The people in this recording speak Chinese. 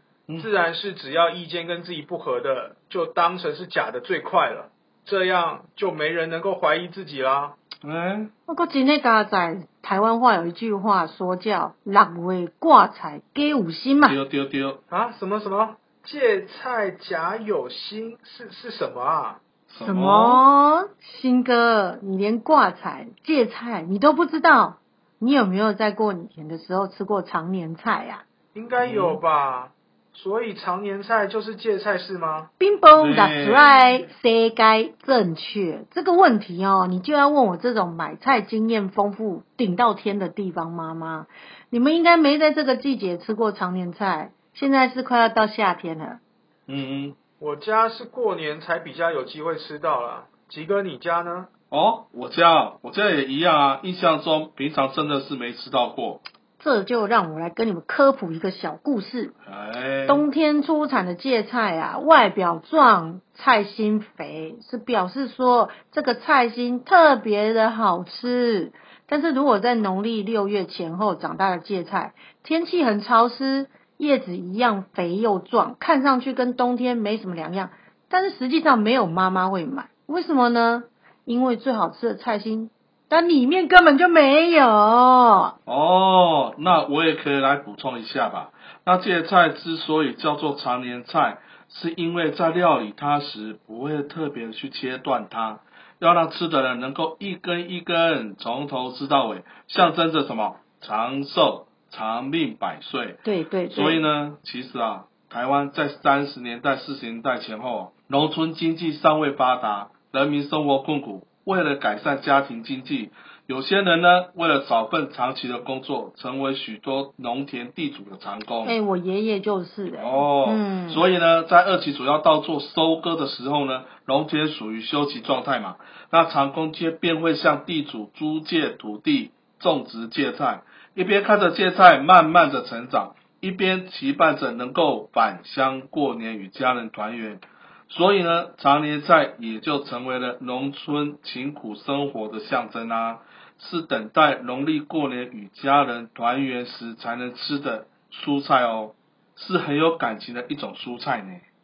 嗯自然是只要意见跟自己不合的，就当成是假的最快了。这样就没人能够怀疑自己啦。哎，我国今天加在台湾话有一句话说叫“六月挂彩给五星”嘛，丢丢丢，啊，什么什么芥菜甲有心是是什么啊？什？么？新哥，你连挂彩、芥菜你都不知道？你有没有在过年的时候吃过常年菜啊呀、应该有吧。所以常年菜就是芥菜是吗？冰崩对 that's right，谁该正确？这个问题哦，你就要问我这种买菜经验丰富、顶到天的地方妈妈。你们应该没在这个季节吃过常年菜，现在是快要到夏天了。嗯嗯，我家是过年才比较有机会吃到啦。吉哥，你家呢？哦，我家我家也一样啊，印象中平常真的是没吃到过。这就让我来跟你们科普一个小故事。哎，冬天出产的芥菜啊，外表壮，菜心肥，是表示说这个菜心特别的好吃。但是如果在农历六月前后长大的芥菜，天气很潮湿，叶子一样肥又壮，看上去跟冬天没什么两样，但是实际上没有妈妈会买，为什么呢？因为最好吃的菜心，但里面根本就没有。哦，那我也可以来补充一下吧。那芥菜之所以叫做常年菜，是因为在料理它时不会特别去切断它，要让吃的人能够一根一根从头吃到尾，象征着什么？长寿、长命百岁。对对对，所以呢，其实啊，台湾在三十年代、四十年代前后，农村经济尚未发达，人民生活困苦。为了改善家庭经济，有些人呢，为了找份长期的工作，成为许多农田地主的长工。哎、我爷爷就是、哎哦，嗯，所以呢，在二期主要稻作收割的时候呢，农田属于休息状态嘛，那长工街便会向地主租借土地种植芥菜，一边看着芥菜慢慢的成长，一边期盼着能够返乡过年与家人团圆。所以呢，常年菜也就成为了农村勤苦生活的象征啊，是等待农历过年与家人团圆时才能吃的蔬菜哦。是很有感情的一种蔬菜呢。